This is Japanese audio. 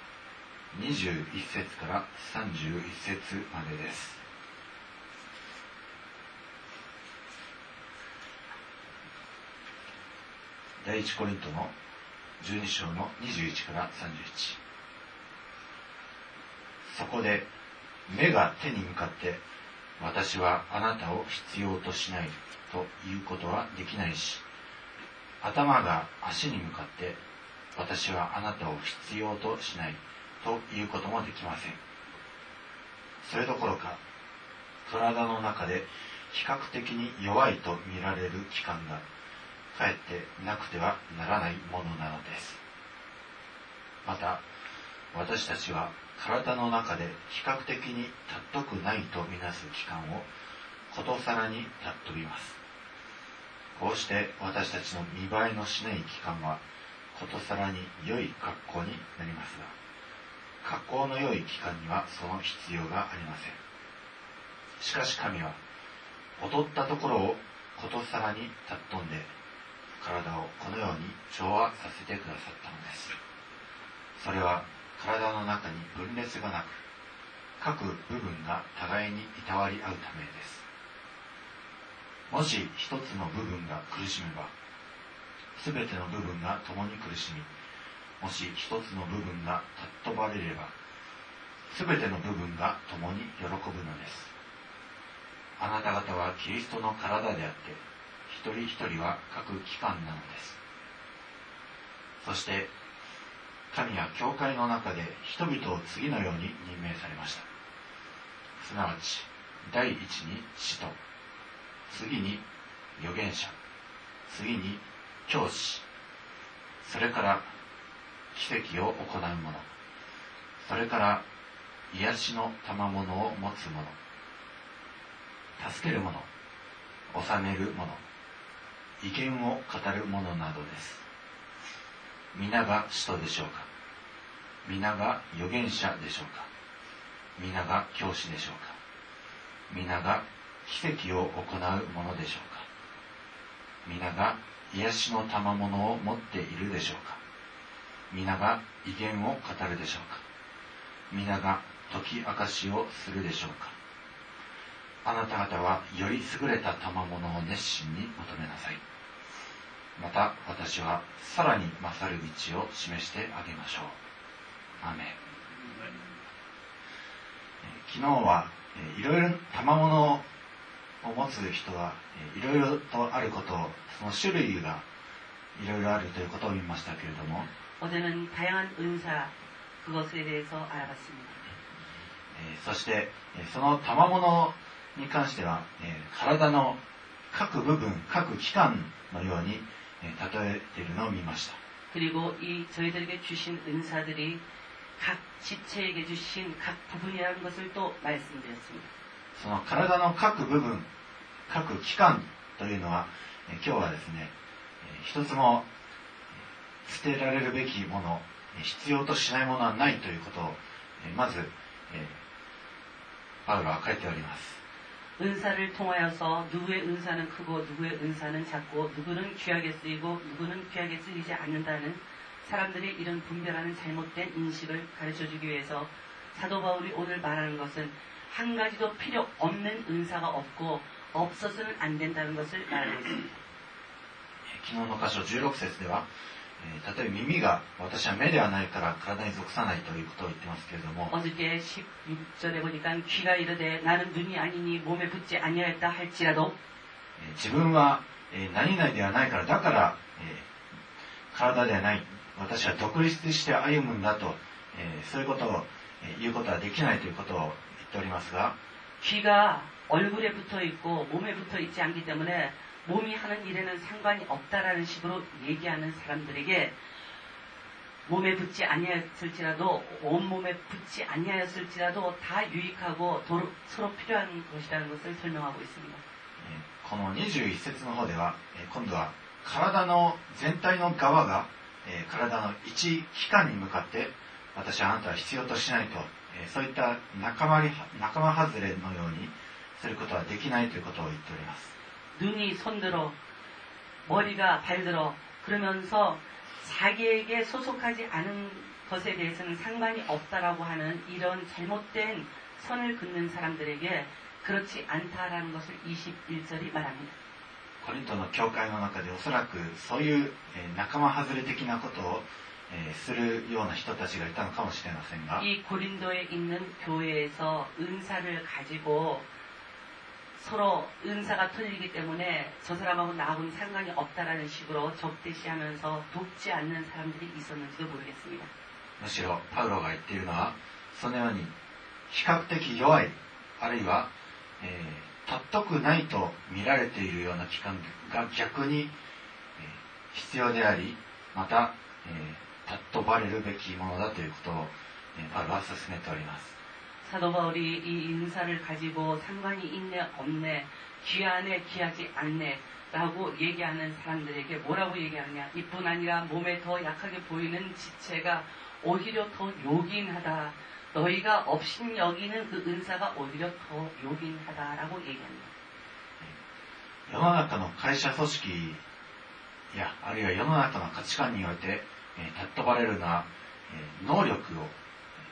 21節から31節までです。第一コリントの12章の21から31そこで目が手に向かって私はあなたを必要としないということはできないし頭が足に向かって私はあなたを必要としないということもできません。それどころか体の中で比較的に弱いと見られる器官がかえってなくてはならないものなのです。また私たちは体の中で比較的に尊くないとみなす器官をことさらに尊びます。こうして私たちの見栄えのしない器官はことさらに良い格好になりますが格好の良い器官にはその必要がありません。しかし神は劣ったところをことさらに尊んで体をこのように調和させてくださったのです。それは体の中に分裂がなく各部分が互いにいたわり合うためです。もし一つの部分が苦しめば全ての部分が共に苦しみもし一つの部分が尊ばれれば全ての部分が共に喜ぶのです。あなた方はキリストの体であって一人一人は各機関なのです。そして神は教会の中で人々を次のように任命されました。すなわち第一に使徒次に預言者次に教師それから奇跡を行う者それから癒しの賜物を持つ者助ける者治める者意見を語る者などです。皆が使徒でしょうか。皆が預言者でしょうか。皆が教師でしょうか。皆が奇跡を行う者でしょうか。皆が癒しの賜物を持っているでしょうか？皆が威厳を語るでしょうか？皆が解き明かしをするでしょうか？あなた方はより優れた賜物を熱心に求めなさい。また私はさらに勝る道を示してあげましょう。アーメン。昨日はいろいろ賜物をを持つ人はいろいろとあることをその種類がいろいろあるということを言いましたけれども。おでんは양한은사그것에대해서알아봤습니다そしてその賜物に関しては体の各部分各器官のように例えているのを見ました。그리고이저희들에게주신은사들이각 지체에게 주신 각 부분이라는 것을 또 말씀드렸습니 다. その体の各部分各機関というのは今日はですね一つも捨てられるべきもの必要としないものはないということをまずパウロは書いております은사를 통하여서 누구의 은사는 크고 누구의 은사는 작고 누구는 귀하게 쓰이고 누구는 귀하게 쓰이지 않는다는 사람들의 이런 분별하는 잘못된 인식을 가르쳐 주기 위해서 사도 바울이 오늘 말하는 것은 한 가지도 필요 없는 은사가 없고 オプソする、昨日の箇所16節では、えー、例えば耳が私は目ではないから体に属さないということを言ってますけれども自分は、えー、何々ではないからだから、えー、体ではない。私は独立して歩むんだと、えー、そういうことを、えー、言うことはできないということを言っておりますが 귀가 얼굴에 붙어 있고 몸에 붙어 있지 않기 때문에 몸이 하는 일에는 상관이 없다라는 식으로 얘기하는 사람들에게 몸에 붙지 아니하였을지라도 온몸에 붙지 아니하였을지라도 다 유익하고 도로, 서로 필요한 것이라는 것을 설명하고 있습니다. この21節の方では、今度は体の全体の側が、体の一器官に向かって、私はあなたは必要としないと えそういった仲間仲間外れのようにすることはできないということを言っております。눈이 손들어 머리가 발들어 그러면서 자기에게 소속하지 않은 것에 대해서는 상관이 없다라고 하는 이런 잘못된 선을 긋는 사람들에게 그렇지 않다라는 것을 21절이 말합니 다. 고린도の教会の中でおそらくそういう仲間外れ的なことをえー、するような人たちがいたのかもしれませんが。이고린도에있는교회에서은사를가지고서로은사가털리기때문에저사람하고나하고는상관이없다라는식으로적대시하면서돕지않는사람들이있었는지도모르겠습니 다. むしろパウロが言っているのはそのように比較的弱いあるいは、えー、尊くないと見られているような機関が逆に、えー、必要でありまた、えー尊ばれるべきものだということを、パウは進めております。사도바울이이인사를가지고상관이있네없네귀하네귀하지않네 라고 얘기하는 사람들에게 뭐라고 얘기하 냐. 이뿐 아니라 몸에 더 약하게 보이는 지체가 오히려 더 요긴하 다. 너희가 없인 여기는 그 은사가 오히려 더 요긴하다라고 얘기합니 다. 世の中の会社組織やあるいは世の中の価値観においてえ、尊ばれるな、え、能力を、